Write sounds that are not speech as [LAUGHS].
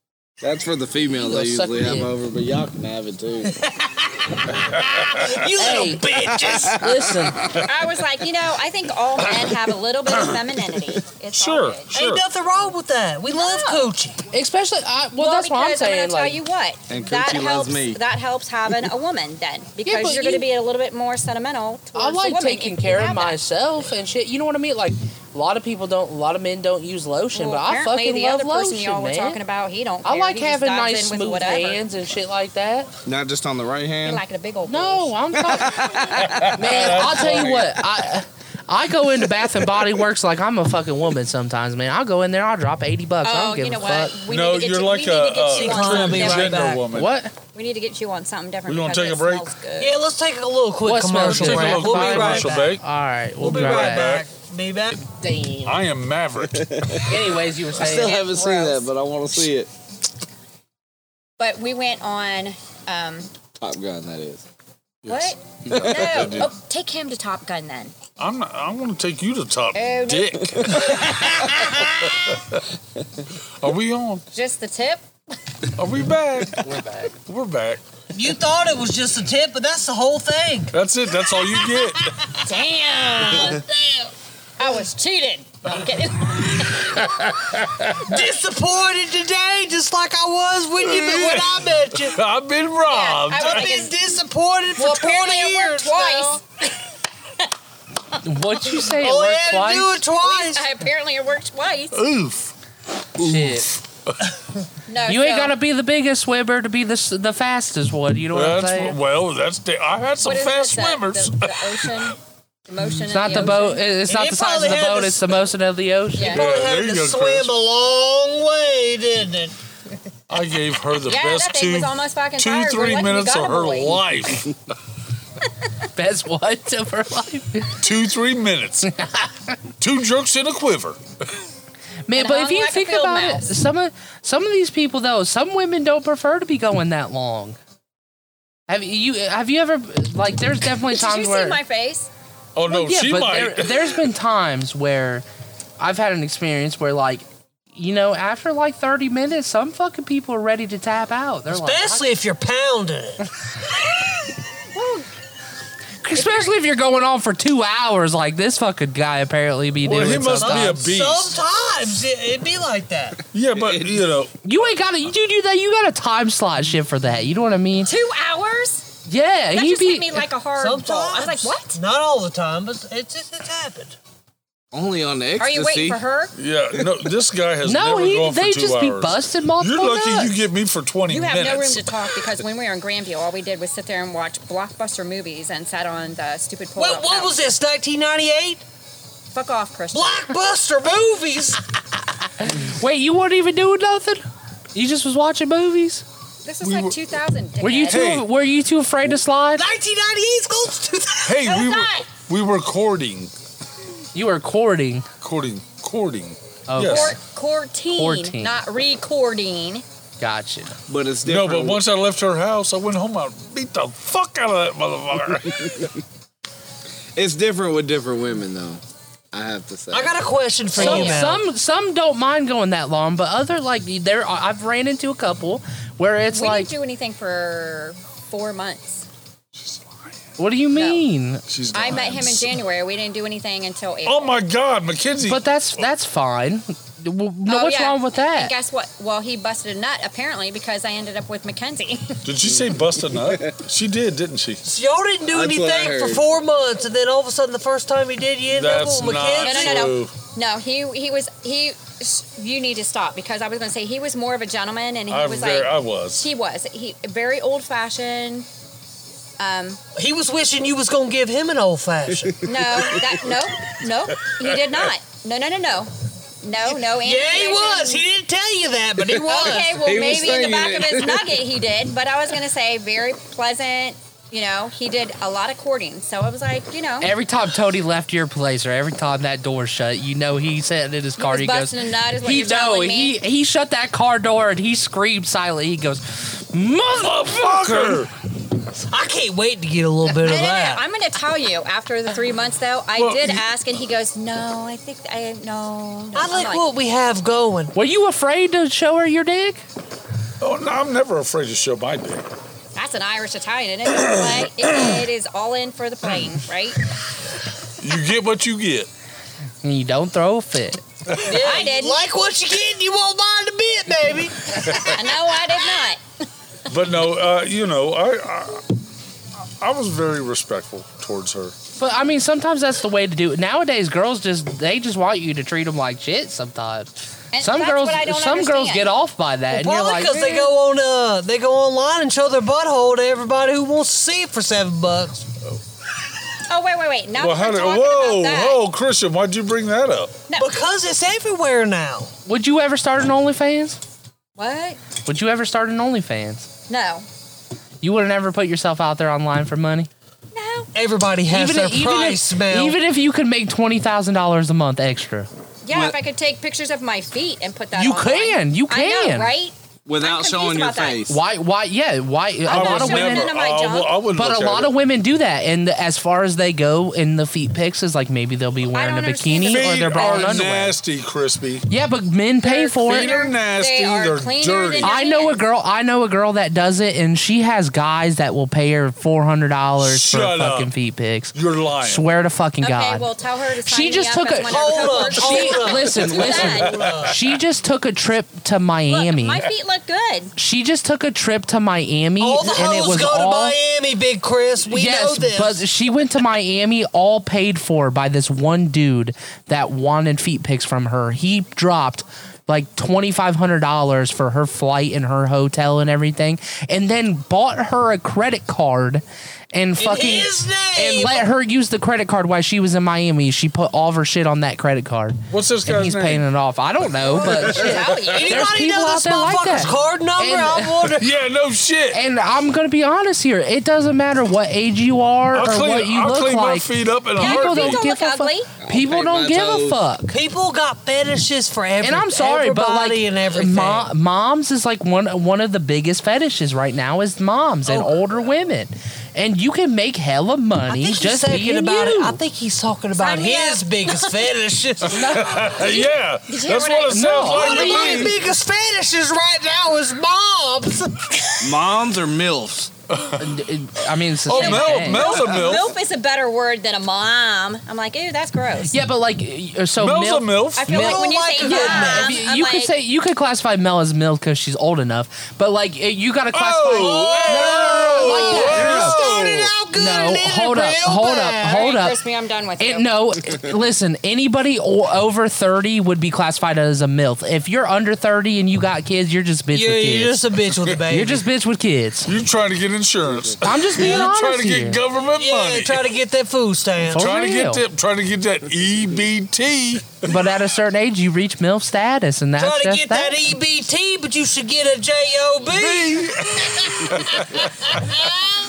That's for the females You I go suck usually have dick. over, but y'all can have it [LAUGHS] too. You little Hey. [LAUGHS] bitches. [LAUGHS] Listen. I was like, you know, I think all men have a little bit of femininity. It's Sure, Ain't nothing wrong with that. We love coochie, especially. I, well, that's what I'm because saying, gonna like- tell you what, And that coochie loves helps. me. That helps having a woman [LAUGHS] then, because but you're going you- to be a little bit more sentimental. Towards I the like woman taking if you care have of that. myself and shit. You know what I mean? Like a lot of people don't, a lot of men don't use lotion, Well, but I apparently fucking the love other lotion, person y'all man. were talking about, he don't. Care. I like He just having dives nice in with smooth whatever. hands and shit like that. Not just on the right He hand. like it a big old. No, I'm talking. man, I'll tell you what. I I go into Bath and Body Works like I'm a fucking woman sometimes, man. I'll go in there, I'll drop eighty bucks. I Oh, don't give you know a what? fuck. We No, need to get you're you- like we need to a, get uh, you on something different. transgender woman. What? We need to get you on something different. We gonna because take it a break? smells Good. Yeah, let's take a little quick What commercial smells break. good? Take a We'll little be quick right commercial back. break. All right, We'll be right back. Be back. Damn. I am Maverick. Anyways, you were I still haven't seen that, but I want to see it. But we went on. Um, Top Gun, that is. what? Yeah, I did. no. Oh, take him to Top Gun then. I'm not, I'm going to take you to top Oh, no. [LAUGHS] dick. Are we on? Just the tip. Are we back? We're back. We're back. You thought it was just a tip, but that's the whole [LAUGHS] thing. That's it. That's all you get. [LAUGHS] Damn. [LAUGHS] I was cheated. No, I'm kidding. Disappointed today, just like I was when you when I met you. I've been robbed. I I've been disappointed for Well, 20 apparently it years worked twice. What you say? It All you worked had to twice. do was twice. I apparently it worked twice. Oof. Shit. No, You ain't so- gotta be the biggest swimmer to be the s- the fastest one. You know what I'm That's, saying? well, that's the, I had some What is fast it? The- swimmers. The, the ocean. The motion. It's in not the, ocean? boat. It's not It the size of the probably had boat. to It's the motion of the ocean. Yeah. Probably Yeah, had there to you go, swim Chris. a long way, didn't it? I gave her the [LAUGHS] Yeah, that best thing two, was almost fucking two tired. We're three lucky we minutes got of a her boy. life. [LAUGHS] best what of her life. two, three minutes. [LAUGHS] two jerks in a quiver. Man, And but hung if you like a think field about it, mouse. some of some of these people though, some women don't prefer to be going that long. Have you have you ever like? There's definitely Did you times see where my face? Oh no, yeah, she but might. There, there's been times where I've had an experience where like you know, after like 30 minutes, some fucking people are ready to tap out. They're Especially if you're pounding [LAUGHS] it. like, especially if you're going on for two hours, like this fucking guy apparently be Well, doing. he must be a sometimes. beast. Sometimes it, it'd be like that. Yeah, but you know, You ain't got to, you do that. You got a time slot shit for that. You know what I mean? Two hours? Yeah, That he just be. hit me like a hard Sometimes. ball. I was like, what? Not all the time, but it's, it's, it's happened. Only on the Are ecstasy. you waiting for her? yeah, no, this guy has no, never he, gone for they two just hours. be busting multiple You're lucky nuts. you get me for 20 You have minutes. no room to talk because when we were in Grandview, all we did was sit there and watch blockbuster movies and sat on the stupid pole. What, what was this, 1998? Fuck off, Christian. Blockbuster [LAUGHS] movies! Wait, you weren't even doing nothing. You just was watching movies. This was like 2000. Were you dickhead. too? Hey. Were you too afraid to slide? 1998's goes to that. hey, was we were, I. we were courting, You were courting. courting, courting. Oh, Court, Yes. courtine, Courtine. not recording. gotcha. But it's No, but different. once I left her house, I went home. I beat the fuck out of that [LAUGHS] motherfucker. it's different with different women, though. I have to say. I got a question for Some, Oh, you, man. some some don't mind going that long, but other like there are, I've ran into a couple where it's we like, didn't do anything for four months. what do you mean? She's I met lying. him in January. We didn't do anything until April. Oh my God, Mackenzie. But that's that's fine. Well, No, Oh, what's yeah. wrong with And that? guess what? Well, he busted a nut apparently because I ended up with Mackenzie. [LAUGHS] Did she say bust a nut? she did, didn't she? So y'all didn't do That's what I anything for heard. four months, and then all of a sudden, the first time he did, you ended up That's with not No, McKenzie. no, no, no. true. no, he he was he. You need to stop because I was going to say he was more of a gentleman and he I, was very, like I was. he was he very old fashioned. Um, He was wishing you was gonna give him an old [LAUGHS] fashioned. no, that [LAUGHS] no, no, he did not. No, no, no, no, no, no. yeah, he information. was. He didn't tell you that, [LAUGHS] but he was. Okay, well, He was maybe singing in the back it. of his nugget he did, but I was gonna say very pleasant. You know, he did a lot of courting, so I was like, you know, Every time Tony left your place, or every time that door shut, you know he sat in his car. was He, goes, busting a nut is what he you're telling he me. he shut that car door and he screamed silently. He goes, motherfucker. I can't wait to get a little bit of No, no, no, that. I'm gonna tell you. After the three months, though, I Well, did you- ask, and he goes, "No, I think I no." no." I I'm like what we have going. Were you afraid to show her your dick? Oh, no, I'm never afraid to show my dick. That's an Irish Italian, isn't it? It's like, it is all in for the plane, right? You get what you get. And you don't throw a fit. I didn't. Like what you get, you won't mind a bit, baby. I know I did not. But no, uh, you know, I, I I was very respectful towards her. But I mean, sometimes that's the way to do it. Nowadays, girls just they just want you to treat them like shit. Sometimes And some that's girls what I don't some girls understand. get off by that, and you're Probably like, because they go on, uh, they go online and show their butthole to everybody who wants to see it for seven bucks. Oh wait, wait, wait. Now well, well, how we're did? talking Whoa, about that. whoa, Christian, why'd you bring that up? Because it's everywhere now. Would you ever start an OnlyFans? What? Would you ever start an OnlyFans? No, You would have never put yourself out there online for money. no. Everybody has their price, if, man. even if you could make twenty thousand dollars a month extra, Yeah, What? if I could take pictures of my feet and put that. you online. can. You I can. know, right? I'm Without confused showing your about that. face. Why? Why? Yeah. Why? A I lot was of women. never. into my I, junk. w- I wouldn't. But look a at lot it. of women do that, and as far as they go in the feet pics, is like maybe they'll be wearing a understand bikini the or Feet their bra are and underwear. nasty, crispy. Yeah, but men pay They're for Feet it. are nasty. They are They're cleaner dirty. than- I know a girl. I know a girl that does it, and she has guys that will pay her four hundred dollars for Shut up. fucking feet pics. You're lying. Swear to fucking Okay, god. well, tell her to sign She just me took up a- as one of her Hold up, coworkers. she hold up. listen, Hold listen. She just took a trip to Miami. Look, my feet look good. she just took a trip to Miami, all the and it hoes was go all. to Miami, Big Chris. We know yes, this. but she went to Miami, all paid for by this one dude that wanted feet pics from her. He dropped like twenty five hundred dollars for her flight and her hotel and everything, and then bought her a credit card and fucking his and name. let her use the credit card while she was in Miami. She put all of her shit on that credit card. What's this And guy's he's name? paying it off. I don't know, but shit. Tell you. There's Anybody people know out this there like motherfucker's that. card number? And- I wonder. Yeah, no shit. And I'm gonna be honest here. It doesn't matter what age you are I'll or clean, what you I'll look clean like. my feet up in a Yeah, People Your feet heartbeat. don't, don't give look a fuck. ugly. People I'll paint don't my give a toes. fuck. People got fetishes for everything. And I'm sorry, but like everybody and everything. mo- moms is like one one of the biggest fetishes right now is moms and older women. and you can make hella money I think he's just talking being about you. it. I think he's talking about me his [LAUGHS] biggest fetish. yeah, Did that's you hear what what I- it sounds No. like to One of me. my biggest fetishes right now is moms. Moms or MILFs? I mean, it's oh, Mel, Mel's a MILF. Milf is a better word than a mom. I'm like, ew, that's gross. Yeah, but like, uh, so Mel's Mel- a MILF. I feel like when you say Yeah, mom, if you, I'm you could Um, like- say you could classify Mel as MILF because she's old enough, but like it- you got to classify. Oh, no, hold up, hold up, hold up. Crispy, I'm done with you. It, no, listen. Anybody o- over thirty would be classified as a milf. If you're under thirty and you got kids, you're just bitch Yeah, with you're kids. just a bitch with a baby. [LAUGHS] You're just bitch with [LAUGHS] kids. You're trying to get insurance. I'm just being You're honest. trying to here. get government Yeah, money. try to get that food stamp. trying to get real. that, trying to get that EBT. but at a certain age, you reach milf status, and that's Try to just get that. that e- EBT, but you should get a JOB.